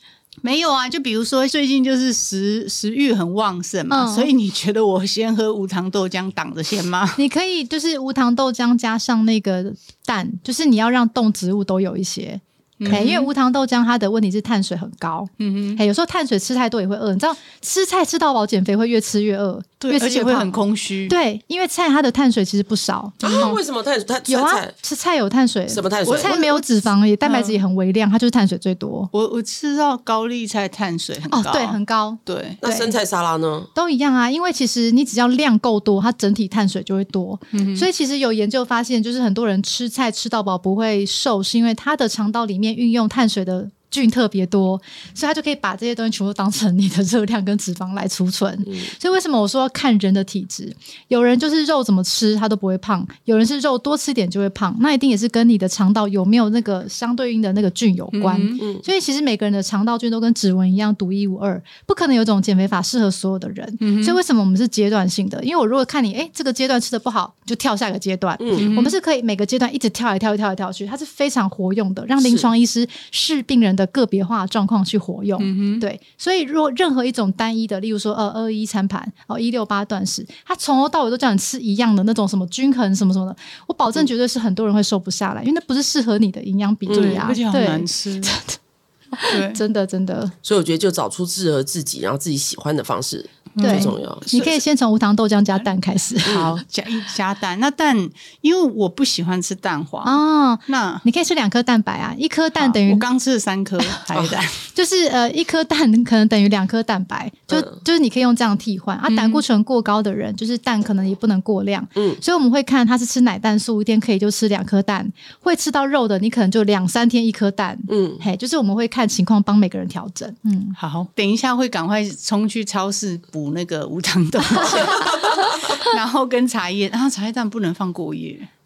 没有啊，就比如说最近就是食食欲很旺盛嘛，嗯所以你觉得我先喝无糖豆浆挡着先 吗？你可以就是无糖豆浆加上那个蛋，就是你要让动植物都有一些。哎，因为无糖豆浆它的问题是碳水很高，嗯哼，有时候碳水吃太多也会饿，你知道吃菜吃到饱减肥会越吃越饿，对，越而吃且越会很胖，空虚。，对，因为菜它的碳水其实不少，啊，为什么碳它嗯有啊菜，吃菜有碳水，什么碳水我菜没有脂肪，也蛋白质也很微量，它就是碳水最多，我我吃到高丽菜碳水很高，哦，对，很高，对，那对生菜沙拉呢？都一样啊，因为其实你只要量够多，它整体碳水就会多。所以其实有研究发现，就是很多人吃菜吃到饱不会瘦，是因为他的肠道里面运用碳水的菌特别多，所以它就可以把这些东西全部当成你的热量跟脂肪来储存。所以为什么我说要看人的体质？有人就是肉怎么吃他都不会胖，有人是肉多吃点就会胖，那一定也是跟你的肠道有没有那个相对应的那个菌有关。所以其实每个人的肠道菌都跟指纹一样独一无二，不可能有种减肥法适合所有的人。嗯所以为什么我们是阶段性的？因为我如果看你，哎，这个阶段吃的不好，就跳下一个阶段。嗯我们是可以每个阶段一直跳来跳去、跳来跳去，它是非常活用的，让临床医师视病人的个别化状况去活用。嗯对，所以如果任何一种单一的，例如说呃二二一餐盘，哦一六八断食，它从头到尾都叫你吃一样的那种什么均衡什么什么的，我保嗯证绝对是很多人会瘦不下来，因为那不是适合你的营养比例啊。而且好难对，吃，对，真的真的，所以我觉得就找出适合自己，然后自己喜欢的方式最嗯对，重要。你可以先从无糖豆浆加蛋开始好 加一加蛋。那蛋，因为我不喜欢吃蛋黄，哦。那你可以吃两颗蛋白啊，一颗蛋等于哦我刚吃了三颗海带蛋，就是呃，一颗蛋可能等于两颗蛋白，就、嗯就是你可以用这样替换嗯啊。胆固醇过高的人，就是蛋可能也不能过量，嗯嗯，所以我们会看他是吃奶蛋素，一天可以就吃两颗蛋，会吃到肉的，你可能就两三天一颗蛋，嗯，嘿，就是我们会看情况帮每个人调整，嗯，好，等一下会赶快冲去超市补那个无糖 豆浆，然后跟茶叶，然后茶叶蛋不能放过夜，